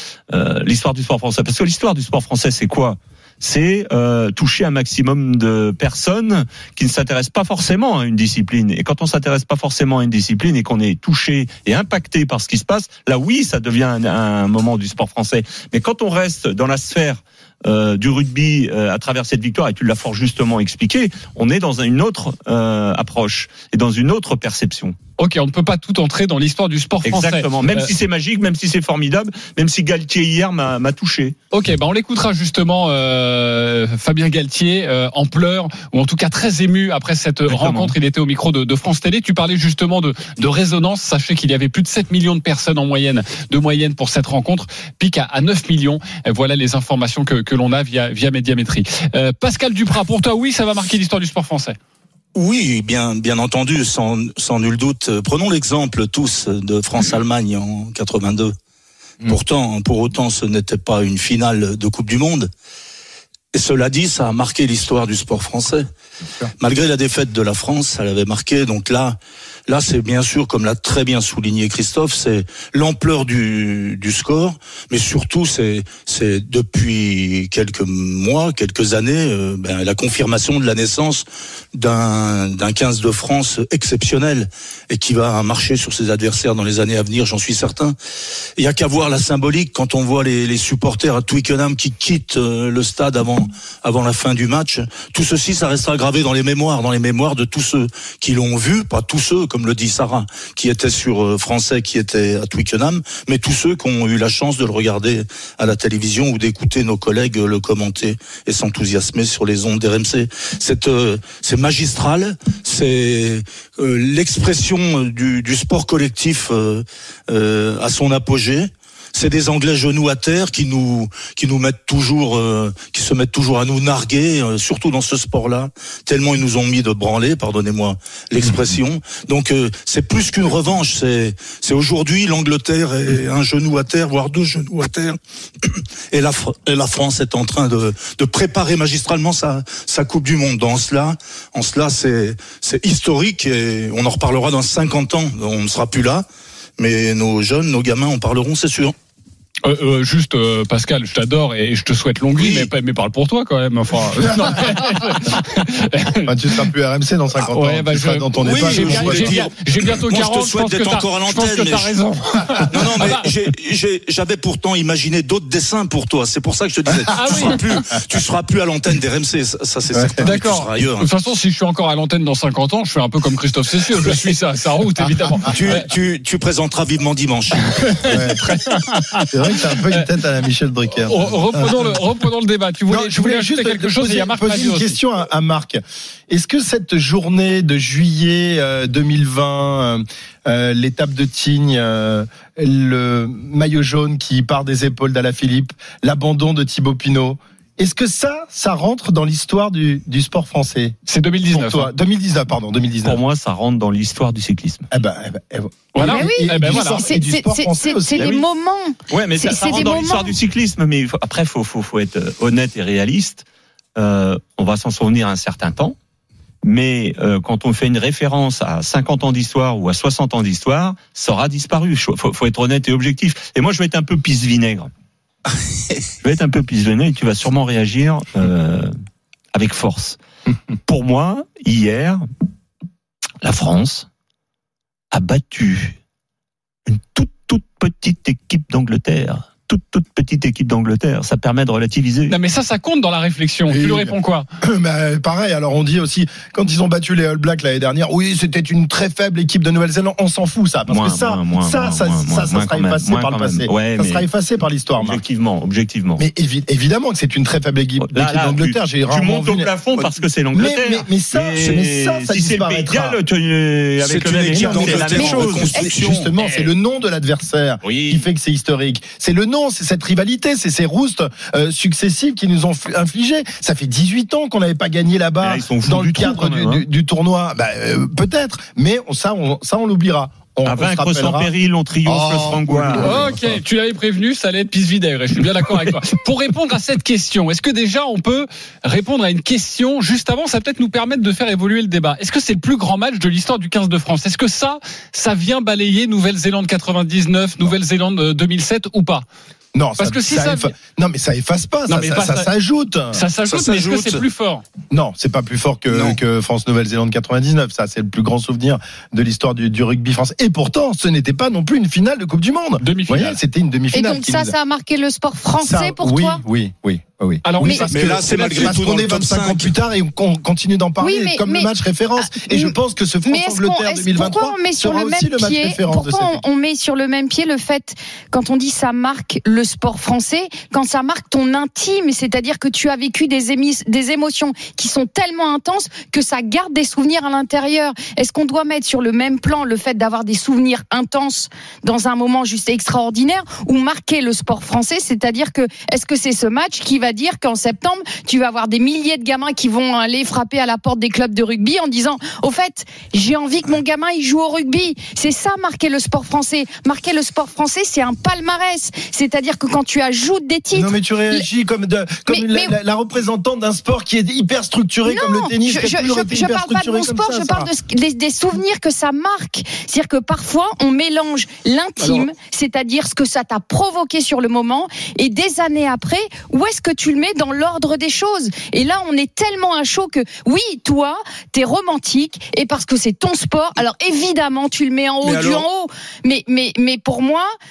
l'histoire du sport français. Parce que l'histoire du sport français, c'est quoi? C'est euh, toucher un maximum de personnes qui ne s'intéressent pas forcément à une discipline. Et quand on s'intéresse pas forcément à une discipline et qu'on est touché et impacté par ce qui se passe, là oui, ça devient un, un moment du sport français. Mais quand on reste dans la sphère euh, du rugby euh, à travers cette victoire, et tu l'as fort justement expliqué, on est dans une autre euh, approche et dans une autre perception. Ok, on ne peut pas tout entrer dans l'histoire du sport français. Exactement. Même Euh, si c'est magique, même si c'est formidable, même si Galtier hier m'a m'a touché. Ok, bah on l'écoutera justement euh, Fabien Galtier euh, en pleurs ou en tout cas très ému après cette Exactement. rencontre. Il était au micro de, de France Télé. Tu parlais justement de, de résonance. Sachez qu'il y avait plus de 7 millions de personnes en moyenne, de moyenne pour cette rencontre, pique à, à 9 millions. Et voilà les informations que, que l'on a via via Médiamétrie. Euh, Pascal Duprat, pour toi, oui, ça va marquer l'histoire du sport français? Oui, bien, bien entendu, sans, sans nul doute. Prenons l'exemple tous de France-Allemagne en 82. Pourtant, pour autant, ce n'était pas une finale de Coupe du Monde. Et cela dit, ça a marqué l'histoire du sport français. Malgré la défaite de la France, ça l'avait marqué. Donc là, Là, c'est bien sûr, comme l'a très bien souligné Christophe, c'est l'ampleur du, du score, mais surtout, c'est depuis quelques mois, quelques années, euh, ben, la confirmation de la naissance d'un d'un 15 de France exceptionnel et qui va marcher sur ses adversaires dans les années à venir, j'en suis certain. Il y a qu'à voir la symbolique quand on voit les, les supporters à Twickenham qui quittent euh, le stade avant avant la fin du match. Tout ceci, ça restera gravé dans les mémoires, dans les mémoires de tous ceux qui l'ont vu, pas tous ceux, comme le dit Sarah, qui étaient sur euh, français, qui étaient à Twickenham, mais tous ceux qui ont eu la chance de le regarder à la télévision ou d'écouter nos collègues le commenter et s'enthousiasmer sur les ondes d'RMC. C'est euh, c'est magistral, c'est euh, l'expression du, sport collectif à son apogée c'est des Anglais genoux à terre qui nous qui nous mettent toujours euh, qui se mettent toujours à nous narguer euh, surtout dans ce sport-là. Tellement ils nous ont mis de branler pardonnez-moi l'expression. Donc euh, c'est plus qu'une revanche c'est c'est aujourd'hui l'Angleterre est un genou à terre voire deux genoux à terre. Et la et la France est en train de de préparer magistralement sa sa Coupe du monde. Dans cela en cela c'est c'est historique et on en reparlera dans 50 ans. On ne sera plus là mais nos jeunes, nos gamins en parleront, c'est sûr. Euh, euh, juste, euh, Pascal, je t'adore et je te souhaite longue vie, mais, parle pour toi quand même. Enfin, non, Bah, tu seras plus RMC dans 50 ouais, ans. bah, tu seras je- dans ton oui, j'ai bien- bientôt Moi, 40, je te souhaite d'être encore à l'antenne. mais raison. Non, non, mais Ah bah. j'avais pourtant imaginé d'autres dessins pour toi. C'est pour ça que je te disais, Ah tu, oui. seras plus, tu seras plus à l'antenne des RMC. Ça, ça, c'est certain. Tu D'accord. seras De ailleurs. toute façon, si je suis encore à l'antenne dans 50 ans, je fais un peu comme Christophe Cessieux. Je suis ça, sa route, évidemment. Tu, tu, tu présenteras vivement dimanche. C'est vrai que t'as un peu une tête à la Michel Drucker. Re- Reprenons le, reprenons le débat. Tu voulais, Non, tu voulais ajouter quelque chose et Marc poser Madiot une aussi. question à, à Marc. Est-ce que cette journée de juillet euh, 2020, euh, euh, l'étape de Tignes, euh, le maillot jaune qui part des épaules d'Alaphilippe, l'abandon de Thibaut Pinot, est-ce que ça, ça rentre dans l'histoire du, du sport français? C'est 2019. Pour toi, hein. 2019, pardon, 2019. Pour moi, ça rentre dans l'histoire du cyclisme. Eh ben, eh ben, eh ben. Voilà. Eh ben voilà. sport- c'est des oui. moments. Ouais, mais ça, rentre dans l'histoire du cyclisme. Mais faut- après, faut, faut, faut être euh, honnête et réaliste. Euh, on va s'en souvenir un certain temps. Mais euh, quand on fait une référence à 50 ans d'histoire ou à 60 ans d'histoire, ça aura disparu. Faut, faut faut être honnête et objectif. Et moi, je vais être un peu pisse-vinaigre. je vais être un peu pisse-vinaigre et tu vas sûrement réagir euh, avec force. Pour moi, hier, la France a battu une toute, toute petite équipe d'Angleterre. Toute, toute petite équipe d'Angleterre. Ça permet de relativiser. Non, mais ça, ça compte dans la réflexion. Oui, tu lui réponds quoi? Bah, pareil, alors on dit aussi, quand ils ont battu les All Blacks l'année dernière, oui, c'était une très faible équipe de Nouvelle-Zélande, on s'en fout ça, parce Moins, que ça, moins, moins, ça, moins, ça, moins, ça, moins, ça moins sera effacé par le passé. Ouais, ça mais- sera effacé par l'histoire, Marc. Objectivement, objectivement. Mais évi- évidemment que c'est une très faible équipe, d'Angleterre. tu, tu montes au plafond parce que c'est l'Angleterre. mais, mais ça, mais ça, ça si c'est tu- avec le même équipe exemple, c'est la même chose. Justement, c'est le nom de l'adversaire qui fait que c'est historique? C'est le nom, c'est cette rivalité, c'est ces roustes euh, successives qui nous ont infligé. Ça fait 18 ans qu'on n'avait pas gagné là-bas là, dans le cadre du, même, hein. du- du tournoi. Bah, euh, Peut-être, mais on- ça, on, ça, on l'oubliera. On, À vaincre sans péril, on triomphe Oh, le. Ok, tu l'avais prévenu, ça allait être pisse vinaigre. et Je suis bien d'accord avec toi. Pour répondre à cette question, est-ce que déjà on peut répondre à une question juste avant? Ça peut-être nous permettre de faire évoluer le débat. Est-ce que c'est le plus grand match de l'histoire du 15 de France? Est-ce que ça, ça vient balayer Nouvelle-Zélande 99, Nouvelle-Zélande euh, 2007 ou pas? Non, Parce ça- que si ça ça- effa- non, mais ça efface pas. Non, ça mais ça- pas ça ça- s'ajoute. Ça s'ajoute, mais est-ce que c'est plus fort Non, c'est pas plus fort que, France-Nouvelle-Zélande 99. Ça, c'est le plus grand souvenir de l'histoire du, du rugby français. Et pourtant, ce n'était pas non plus une finale de Coupe du Monde. Vous Demi-finale. voyez, c'était une Et demi-finale. donc qui ça, nous ça a marqué le sport français Ça, pour oui, toi? Oui, oui, oui. Alors, oui, mais- parce mais que là, c'est malgré tout dans est le top 25 ans 5. plus tard et qu'on continue d'en parler Oui, mais- comme mais- le match référence. Ah, et je pense que ce Mais France-Angleterre est-ce- 2023 pourquoi on met sur sera le aussi même le match pied référence de Pourquoi on, on met sur le même pied le fait quand on dit ça marque le sport français, quand ça marque ton intime, c'est-à-dire que tu as vécu des, émis- des émotions qui sont tellement intenses que ça garde des souvenirs à l'intérieur. Est-ce qu'on doit mettre sur le même plan le fait d'avoir des souvenirs intenses dans un moment juste extraordinaire ou marquer le sport français, c'est-à-dire que est-ce que c'est ce match qui va à dire qu'en septembre, tu vas avoir des milliers de gamins qui vont aller frapper à la porte des clubs de rugby en disant, au fait, j'ai envie que mon gamin il joue au rugby. C'est ça marquer le sport français. Marquer le sport français, c'est un palmarès. C'est-à-dire que quand tu ajoutes des titres. Non, mais tu réagis comme, de, comme Mais- la, mais- la- la représentante d'un sport qui est hyper structuré comme le tennis. je, je, parle pas de mon sport, ça, je parle de des, des souvenirs que ça marque. C'est-à-dire que parfois on mélange l'intime, c'est-à-dire ce que ça t'a provoqué sur le moment, et des années après, où est-ce que tu le mets dans l'ordre des choses Et là, on est tellement à chaud que oui, toi, t'es romantique, et parce que c'est ton sport, alors évidemment, tu le mets en haut Mais du alors- en haut. Mais mais mais pour moi,